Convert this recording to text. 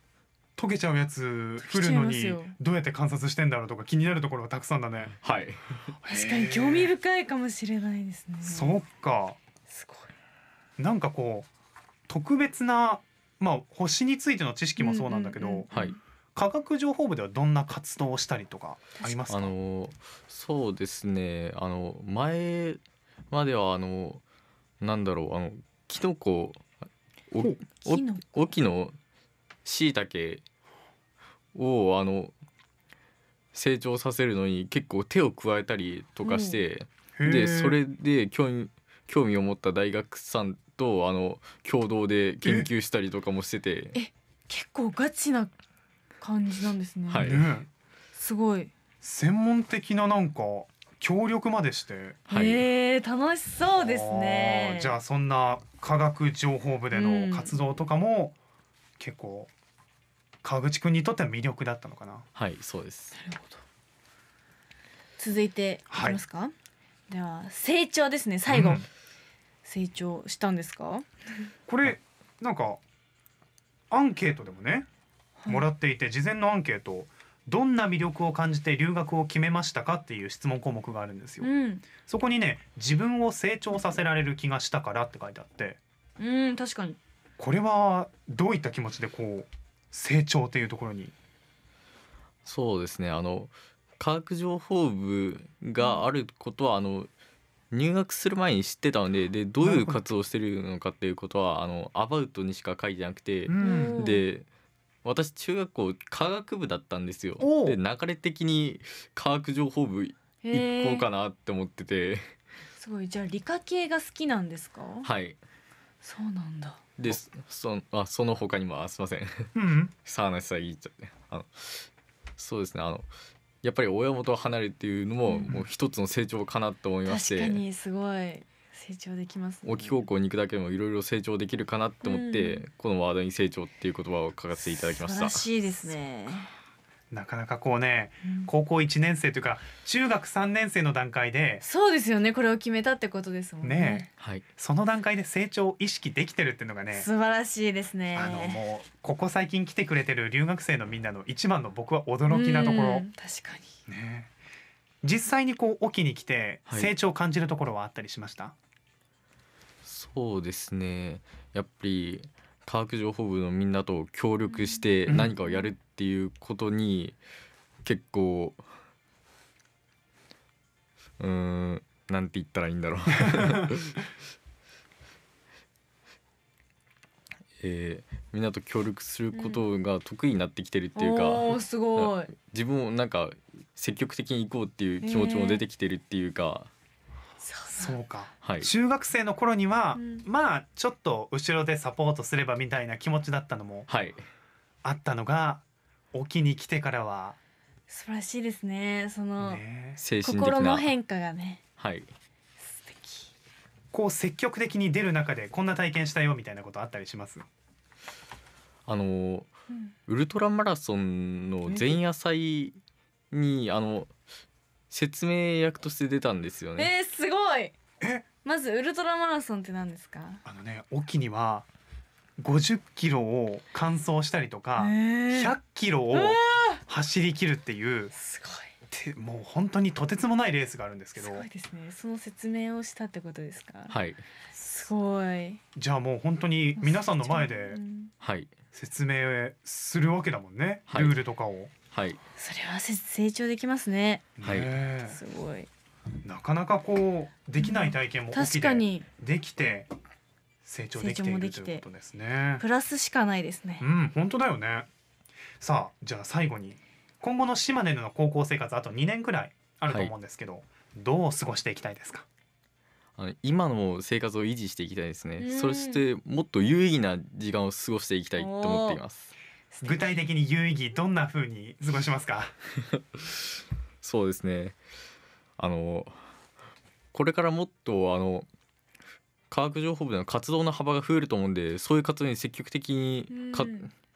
溶けちゃうやつ降るのにどうやって観察してんだろうとか気になるところがたくさんだね。はい。確かに興味深いかもしれないですね。そうか。すごい。なんかこう特別なまあ星についての知識もそうなんだけど、うんうんうんはい。科学情報部ではどんな活動をしたりとかありますか？あのそうですね。あの前まではあのなんだろうあのキノコおお木の沖のしいたけをあの成長させるのに結構手を加えたりとかして、へー。でそれで興味興味を持った大学さんとあの共同で研究したりとかもしてて。え結構ガチな感じなんですね、はい。ね。すごい、専門的ななんか協力までして。はい。えー、楽しそうですね。じゃあそんな科学情報部での活動とかも結構川口くんにとっては魅力だったのかな。はいそうです。なるほど。続いていきますか、では成長ですね最後、うん。成長したんですか、これなんかアンケートでもねもらっていて事前のアンケートどんな魅力を感じて留学を決めましたかっていう質問項目があるんですよ。うん。そこにね自分を成長させられる気がしたからって書いてあって。うん確かに。これはどういった気持ちでこう成長っていうところに。そうですね。あの科学情報部があることはあの入学する前に知ってたのででどういう活動をしてるのかっていうことはあのアバウトにしか書いてなくてう、ん。んで私中学校科学部だったんですよ。で流れ的に科学情報部行こうかなって思ってて。すごい。じゃあ理科系が好きなんですか？はい。そうなんだでそあその他にもあすいません。うんさあなしさ言っちゃって。あのそうですね。あのやっぱり親元を離れるっていうのも、うんもう一つの成長かなと思いまして。確かにすごい。成長できます、ね、沖高校に行くだけでもいろいろ成長できるかなって思って、うん。このワードに成長っていう言葉を書かせていただきました。素晴らしいですね、なかなかこうねうん。高校1年生というか中学3年生の段階でそうですよね。これを決めたってことですもんね。ねはい。その段階で成長を意識できてるっていうのがね素晴らしいですね。あのもうここ最近来てくれてる留学生のみんなの一番の僕は驚きなところ。うん確かに。ね実際にこう沖に来てはい。成長を感じるところはあったりしました、そうですね。やっぱり科学情報部のみんなと協力してうん。何かをやるっていうことに結構うーんなんて言ったらいいんだろう。えーみんなと協力することが得意になってきてるっていうか、おーすごい。自分もなんか積極的に行こうっていう気持ちも出てきてるっていうか、そうそうか。はい。中学生の頃には、うん。まあちょっと後ろでサポートすればみたいな気持ちだったのもはい。あったのが沖に来てからは。素晴らしいですね。その、ね。精神的な。心の変化がね。はい。素敵。こう積極的に出る中でこんな体験したよみたいなことあったりします？あのうん。ウルトラマラソンの前夜祭にあの説明役として出たんですよね。えー、え？まずウルトラマラソンって何ですか？あのね沖には50キロを完走したりとか、え100キロを走り切るっていうすてもう本当にとてつもないレースがあるんですけど。ごいすごいですね。その説明をしたってことですか？はい。すごい。じゃあもう本当に皆さんの前で説明するわけだもんね、はい。ルールとかを。はい。それはせ成長できますね。はい。ねえ。すごいなかなかこうできない体験も確かに。できて成長できている成長もできて。ということですね。プラスしかないですね。うん本当だよね。さあじゃあ最後に今後の島根での高校生活あと2年くらいあると思うんですけど、どう過ごしていきたいですか？あの今の生活を維持していきたいですね。うん。そしてもっと有意義な時間を過ごしていきたいと思っています。具体的に有意義どんな風に過ごしますか？そうですねあのこれからもっとあの科学情報部での活動の幅が増えると思うんでそういう活動に積極的にか、うん。